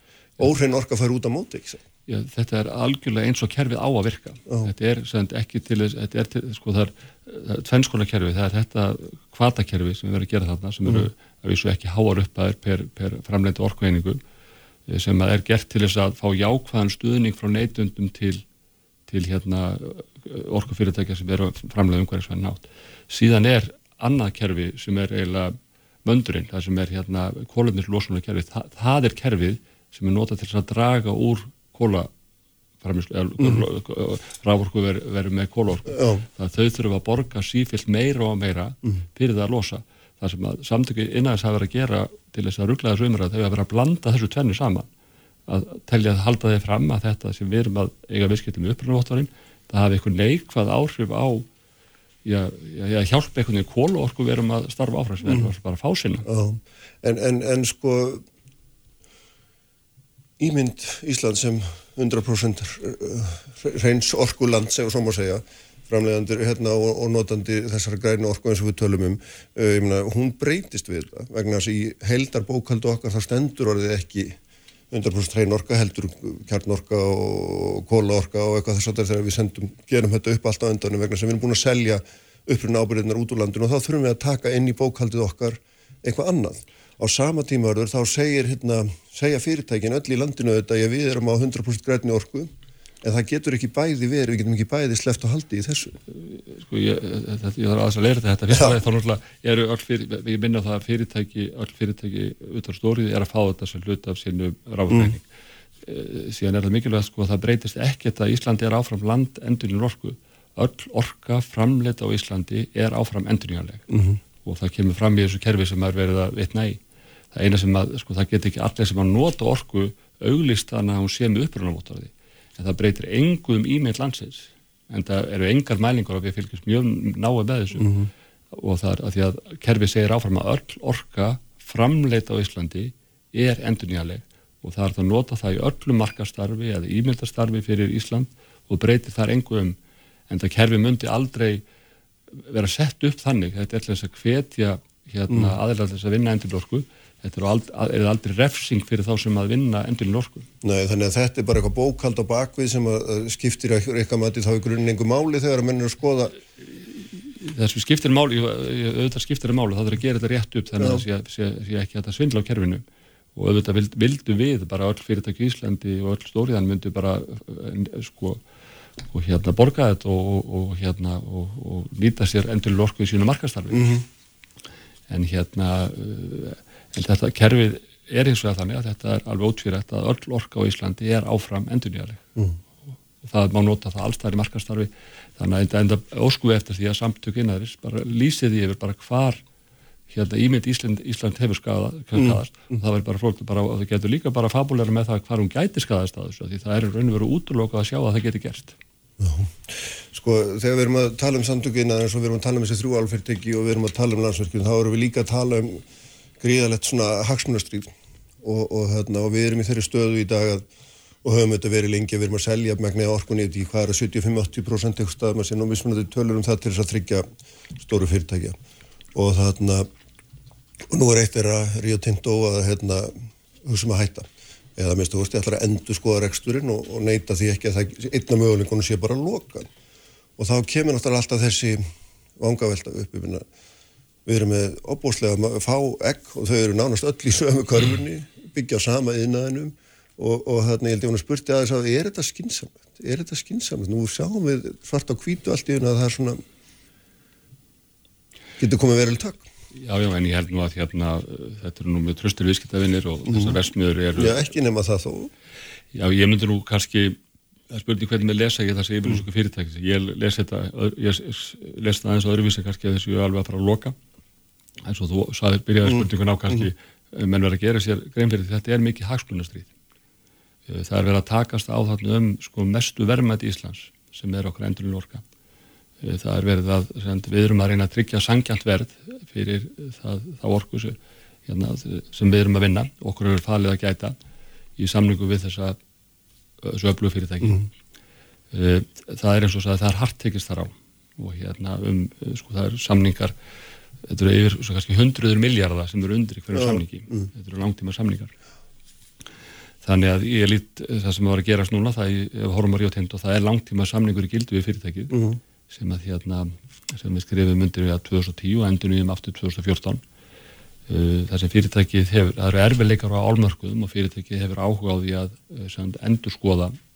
óhrein orka fær út á móti? Já, þetta er algjörlega eins og kerfið á að virka. Oh. Þetta er sem ekki til þess, þetta er til, sko það er tvennskona kerfið, það er þetta kvatakerfið sem við verðum að gera þarna, sem eru mm. að vísu ekki háar upp að er per, per framleiti orkueiningu, eh, sem er gert til þess að fá jákvæðan stuðning frá neitundum til, til hérna orkufyrirtækja sem eru framlega umhverfisvæðin nátt. Síðan er annað kerfi sem er eiginlega möndurinn, það sem er hérna kólumnislosunar kerfi, Þa, það er kerfið sem er notað til að draga úr kóla mm. rávorku verið veri með kólorku. Það þau þurfum að borga sífilt meira og meira mm. fyrir það að losa. Það sem að samtöku innæðis hafa verið að gera til þess að ruggla þessu umræð, þau hafa verið að blanda þessu tvenni saman að telja að halda þeir fram að þetta sem við erum að eiga viðskiptum í uppröðunvottarinn það hafi eitthvað neikvað áhrif á já, hjálpa einhvern veginn kóluorku verum að starfa áfram sem verður mm. bara fásina en, en, en sko ímynd Ísland sem 100% reyns orkuland segur svo má segja framlegandur hérna, og, og notandi þessar græna orku eins og við tölum um uh, myna, hún breytist við það vegna þess að í heldar bókaldu okkar þá stendur orðið ekki 100% hrein orka heldur kjarnorka og kólaorka og eitthvað þess að þegar við sendum, gerum þetta upp allt á endanum vegna sem við erum búin að selja uppruna ábyrðinar út úr landinu og þá þurfum við að taka inn í bókaldið okkar eitthvað annað. Á sama tímaður þá segir, hérna, segja fyrirtækin öll í landinu þetta að við erum á 100% græni orku En það getur ekki bæði verið, við getum ekki bæði sleft og haldi í þessu. Sko ég, þetta, ég þarf aðeins að leira þetta. Fyrst þá náttúrulega eru öll fyrir, við minna það að fyrirtæki, öll fyrirtæki út á stóriði er að fá þetta sem hlut af sínu ráðurreining. Mm. E, síðan er það mikilvægt sko að það breytist ekkert að Íslandi er áfram land endurinn orku. Öll orka framleita á Íslandi er áfram endurinnjanleg mm -hmm. og það kemur fram í þessu kerfi sem er verið að vitna í. Það eina sem að, sko, það get ekki allir sem að nota orku auglist þannig að hún sé með upprunavóttarði en það breytir engum e-mail landsins en það eru engar mælingar og við fylgjum mjög náðu með þessu. Mm -hmm. og það er að því að kerfi segir áfram að öll orka framleita á Íslandi er endurnýjaleg og það er að nota það í öllum markastarfi eða e-mailstarfi fyrir Ísland og breytir þar engum en það kerfi myndi aldrei vera sett upp þannig. Þetta er þess að hvetja hérna, mm. aðeins að vinna endurlorku þetta er, ald, er aldrei refsing fyrir þá sem að vinna endurinn orku. Nei, þannig að þetta er bara eitthvað bókald á bakvið sem að skiptir eitthvað mæti þá í grunnengu máli þegar að mennir að skoða Þessu skiptir máli, auðvitað skiptir máli þá þarf að gera þetta rétt upp þannig að það sé, sé ekki að það svindla á kerfinu og auðvitað vild, vildu við bara öll fyrirtæki í Íslandi og öll stóriðan myndu bara sko og hérna borga þetta og, og, og hérna og, og nýta sér endurinn orku í sínu markastarfi mm -hmm. en hérna en þetta kerfið er eins og þannig að þetta er alveg ótvírætt að öll orka á Íslandi er áfram endurnýjarleg mm. og það má nota það allstæðir í markastarfi þannig að enda, óskuði eftir því að samtök innæðris bara lýsiði yfir bara hvar hérna ímynd Ísland, Ísland hefur skadað mm. mm. það verður bara bara, og það getur líka bara fabuleira með það hvar hún gæti skadast að þessu því það er raun og veru útlokað að sjá að það geti gert Já. Sko þegar við erum að tala um samtökina eins og við erum að tala um þessi þrjúálfyrteki og við erum að tala um landsverkjum þá erum við líka að tala um gríðalegt svona hagsmunastrýf og, og, hérna, og við erum í þeirri stöðu í dag að, og höfum þetta verið lengi að við erum að selja megni orkunni í hvað er að 75-80% eitthvað stað maður sé nú mismunandi tölur um það til þess að tryggja stóru fyrirtækja. Og þarna og nú er eitt að Rio Tinto að hérna hugsa um að hætta. Eða minnst þú veist ég ætlar að endur skoða reksturinn og, og neyta því ekki að það einna möguleikunum sé bara lokan og þá kemur náttúrulega alltaf þessi vangavelta upp Við erum með opbóslega fá egg og þau eru nánast öll í sömu körfunni, byggja sama innaðinum og, og þannig ég held ég að spurti aðeins að er þetta skinsamlegt? Er þetta skinsamlegt? Nú sjáum við svart á kvítu allt í unna að það er svona, getur komið verið takk. Já, já, en ég held nú að hérna, þetta eru nú með tröstur viðskiptavinnir og þessar mhm. versmiður eru... Já, ekki nema það þó. Já, ég myndi nú kannski, það spurning hvernig með lesa ég það sem yfirlýsku fyrirtækis. Ég les þetta, ég les það eins og öðruvísi kannski að þessu alveg að fara að loka eins og þú sagði, byrjaði mm. spurningun á kannski mm. menn verið að gera sér grein fyrir þetta er mikið hagspunastríð eh, það er verið að takast á þarna um sko, mestu í Íslands sem er okkur endurinn orka eh, það er verið að við erum að reyna að tryggja sangjant verð fyrir það, það orku sem, hérna, sem við erum að vinna okkur eru falið að gæta í samlingu við þessa öflug fyrirtæki mm. það er eins og að það er hartekist þar á og hérna um, sko það er samningar þetta eru yfir svo kannski hundruður miljardar sem eru undir hverju samningi. Mm. þetta eru langtíma samningar þannig að ég lít það sem var að gerast núna það er horfum að rjótind og það er langtíma samningur í gildu við fyrirtækið mm. sem að hérna sem við skrifum undir við að 2010 og endur nýjum aftur 2014 það sem fyrirtækið hefur, það eru erfileikar á álmörkuðum og fyrirtækið hefur áhuga á því að endur skoða